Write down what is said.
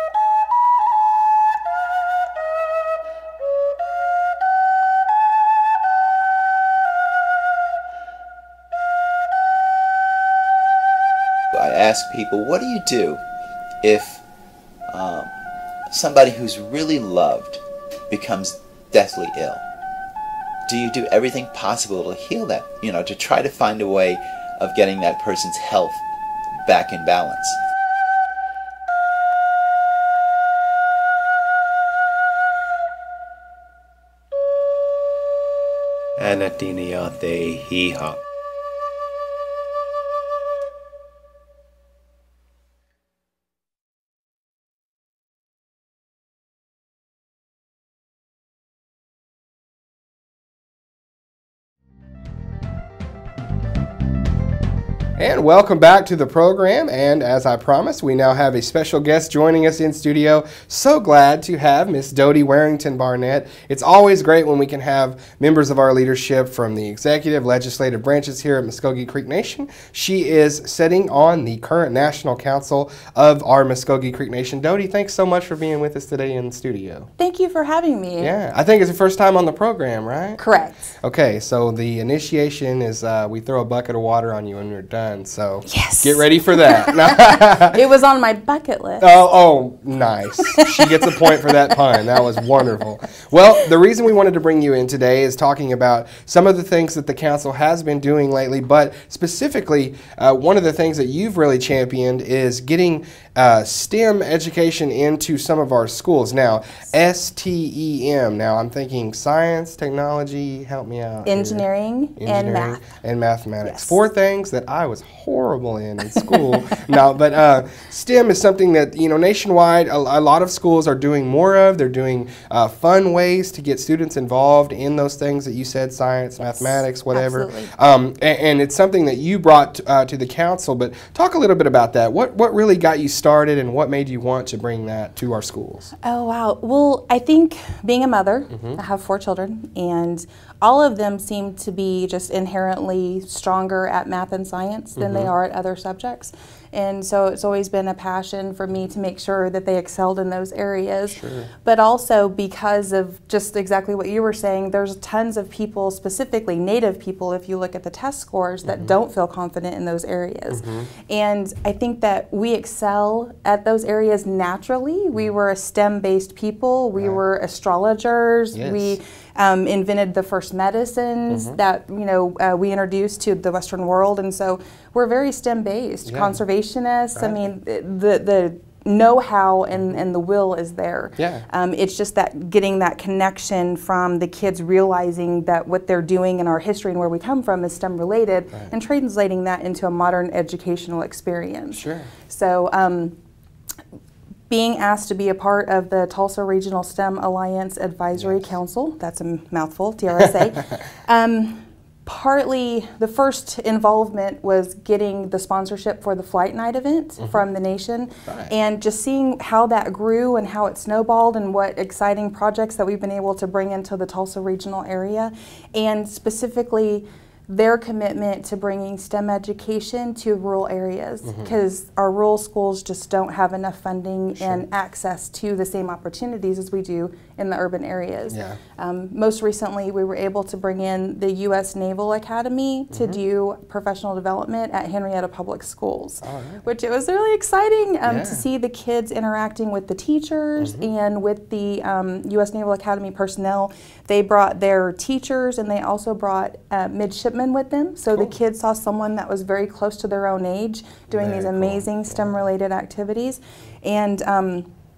Ask people, what do you do if um, somebody who's really loved becomes deathly ill? Do you do everything possible to heal that? You know, to try to find a way of getting that person's health back in balance. Anatiniate hiha. And welcome back to the program. And as I promised, we now have a special guest joining us in studio. So glad to have Miss Dode Warrington Barnett. It's always great when we can have members of our leadership from the executive, legislative branches here at Muscogee Creek Nation. She is sitting on the current National Council of our Muscogee Creek Nation. Dode, thanks so much for being with us today in the studio. Thank you for having me. Yeah, I think it's the first time on the program, right? Correct. Okay, so the initiation is uh, we throw a bucket of water on you when you're done. So yes. get ready for that. it was on my bucket list. Oh, oh, nice. she gets a point for that pun. That was wonderful. Well, the reason we wanted to bring you in today is talking about some of the things that the council has been doing lately, but specifically, uh, one of the things that you've really championed is getting uh, STEM education into some of our schools. Now, STEM. Now, I'm thinking science, technology. Help me out. Engineering, Engineering and math and mathematics. Yes. Four things that I was horrible in in school. no, but uh, STEM is something that you know nationwide. A, a, lot of schools are doing more of. They're doing uh, fun ways to get students involved in those things that you said: science, yes, mathematics, whatever. Um, and, and, it's something that you brought uh, to the council. But talk a little bit about that. What what really got you started, and what made you want to bring that to our schools? Oh wow. Well, I think being a mother, mm-hmm. I have four children, and all of them seem to be just inherently stronger at math and science than mm-hmm. they are at other subjects. And so it's always been a passion for me to make sure that they excelled in those areas. Sure. But also because of just exactly what you were saying, there's tons of people, specifically Native people, if you look at the test scores, that mm-hmm. don't feel confident in those areas. Mm-hmm. And I think that we excel at those areas naturally. We mm-hmm. were a STEM based people, we right. were astrologers, yes. we um, invented the first medicines mm-hmm. that you know uh, we introduced to the Western world, and so we're very STEM based, yeah. conservationists. Right. I mean, the the know-how and, and the will is there. Yeah. Um, it's just that getting that connection from the kids realizing that what they're doing in our history and where we come from is STEM related, right. and translating that into a modern educational experience. Sure. So. Um, being asked to be a part of the Tulsa Regional STEM Alliance Advisory yes. Council. That's a mouthful, TRSA. um, partly, the first involvement was getting the sponsorship for the Flight Night event mm -hmm. from the nation right. and just seeing how that grew and how it snowballed and what exciting projects that we've been able to bring into the Tulsa regional area. And specifically, their commitment to bringing STEM education to rural areas because mm-hmm. our rural schools just don't have enough funding sure. and access to the same opportunities as we do in the urban areas. Yeah. Um, most recently, we were able to bring in the U.S. Naval Academy to mm-hmm. do professional development at Henrietta Public Schools, right. which it was really exciting um, yeah. to see the kids interacting with the teachers mm-hmm. and with the um, U.S. Naval Academy personnel. They brought their teachers and they also brought uh, midshipmen with them, so cool. the kids saw someone that was very close to their own age doing very these amazing cool. STEM-related activities, and um,